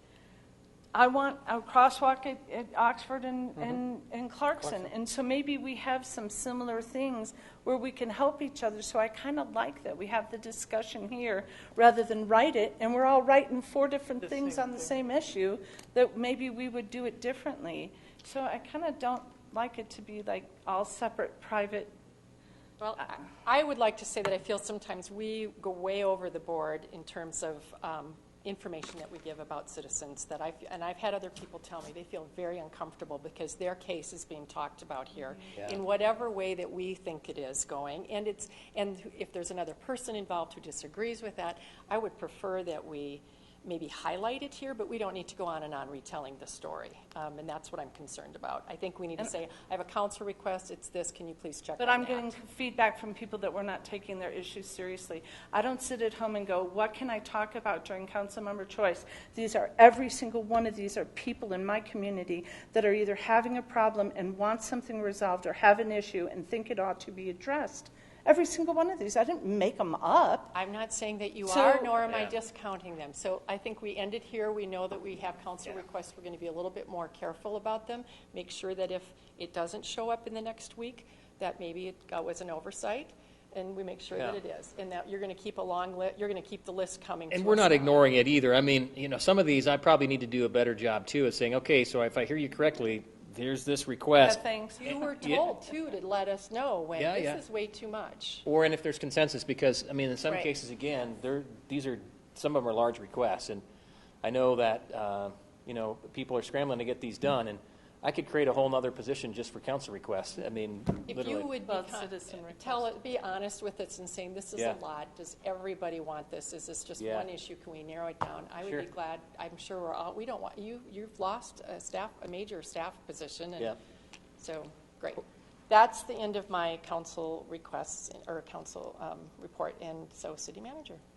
I want a crosswalk at, at Oxford and, and, and Mm-hmm. Clarkson. And so maybe we have some similar things where we can help each other. So I kind of like that we have the discussion here rather than write it. And we're all writing four different things on the same issue that maybe we would do it differently. So I kind of don't like it to be like all separate private. Uh, Well, I I would like to say that I feel sometimes we go way over the board in terms of um, information that we give about citizens that I've, and I've had other people tell me, they feel very uncomfortable because their case is being talked about here Yeah. in whatever way that we think it is going. And it's, and if there's another person involved who disagrees with that, I would prefer that we maybe highlight it here, but we don't need to go on and on retelling the story. Um, And that's what I'm concerned about. I think we need to say, I have a council request, it's this, can you please check on But that? I'm getting feedback from people that we're not taking their issues seriously. I don't sit at home and go, what can I talk about during council member choice? These are, every single one of these are people in my community that are either having a problem and want something resolved or have an issue and think it ought to be addressed. Every single one of these. I didn't make them up. I'm not saying that you So- are, nor am I Yeah. discounting them. So I think we ended here. We know that we have council requests. We're going to be a little bit more careful about them. Make sure that if it doesn't show up in the next week, that maybe it uh, was an oversight, and we make sure that Yeah. it is. And that you're going to keep a long li, you're going to keep the list coming to us. And we're not now. ignoring it either. I mean, you know, some of these, I probably need to do a better job too of saying, okay, so if I hear you correctly, there's this request. Thanks. You were Yeah. told, too, to let us know when, Yeah, yeah. this is way too much. Or, and if there's consensus, because, I mean, in some Right. cases, again, there, these are, some of them are large requests, and I know that, uh, you know, people are scrambling to get these done, and I could create a whole nother position just for council requests, I mean, If you literally. would be, Well, con- citizen tell it, be honest with us and saying, this is Yeah. a lot, does everybody want this? Is this just Yeah. one issue? Can we narrow it down? I would Sure. be glad, I'm sure we're all, we don't want, you, you've lost a staff, a major staff position, Yeah. and so, great. That's the end of my council requests, or council um, report, and so, city manager.